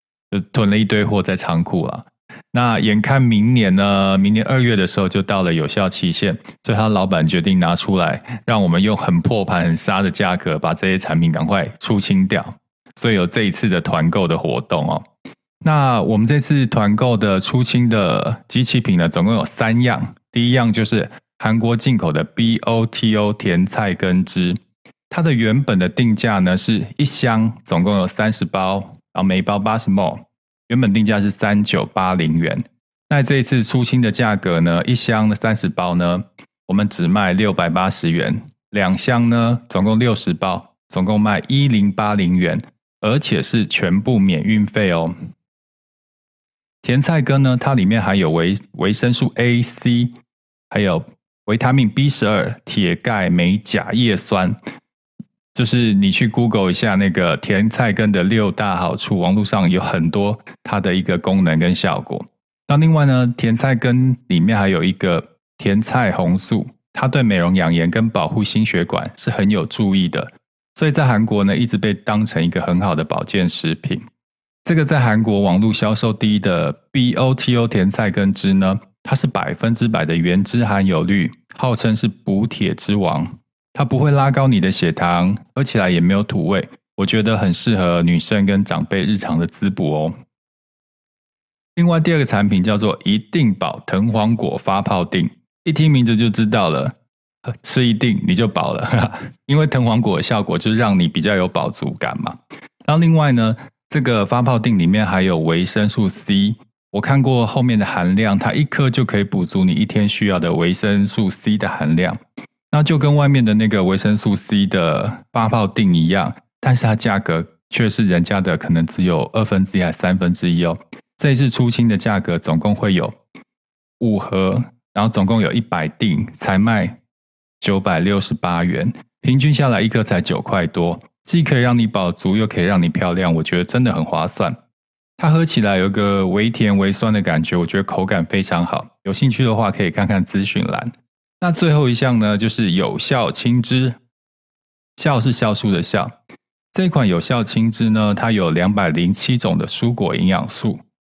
就囤了一堆货在仓库啊。那眼看明年呢，明年二月的时候就到了有效期限，所以他老板决定拿出来，让我们用很破盘、很杀的价格把这些产品赶快出清掉。所以有这一次的团购的活动哦。那我们这次团购的出清的机器品呢，总共有三样。第一样就是韩国进口的 BOTO 甜菜根汁，它的原本的定价呢是一箱总共有三十包，然后每包八十 ml，原本定价是三九八零元。那这一次出清的价格呢，一箱的三十包呢，我们只卖六百八十元，两箱呢总共六十包，总共卖一零八零元，而且是全部免运费哦。甜菜根呢，它里面含有维维生素 A、C，还有维他命 B 十二、铁、钙、镁、钾、叶酸。就是你去 Google 一下那个甜菜根的六大好处，网络上有很多它的一个功能跟效果。那另外呢，甜菜根里面还有一个甜菜红素，它对美容养颜跟保护心血管是很有注意的，所以在韩国呢一直被当成一个很好的保健食品。这个在韩国网络销售第一的 BOTO 甜菜根汁呢，它是百分之百的原汁含有率，号称是补铁之王。它不会拉高你的血糖，喝起来也没有土味，我觉得很适合女生跟长辈日常的滋补哦。另外第二个产品叫做一定饱藤黄果发泡锭，一听名字就知道了，呃吃一定你就饱了，哈 哈因为藤黄果的效果就是让你比较有饱足感嘛。然后另外呢，这个发泡锭里面还有维生素 C，我看过后面的含量，它一颗就可以补足你一天需要的维生素 C 的含量。那就跟外面的那个维生素 C 的发泡锭一样，但是它价格却是人家的可能只有二分之一还三分之一哦。这一次出清的价格总共会有五盒，然后总共有一百锭，才卖九百六十八元，平均下来一颗才九块多，既可以让你饱足，又可以让你漂亮，我觉得真的很划算。它喝起来有个微甜微酸的感觉，我觉得口感非常好。有兴趣的话，可以看看资讯栏。那最后一项呢，就是有效青汁，酵是酵素的酵。这款有效青汁呢，它有两百零七种的蔬果营养素，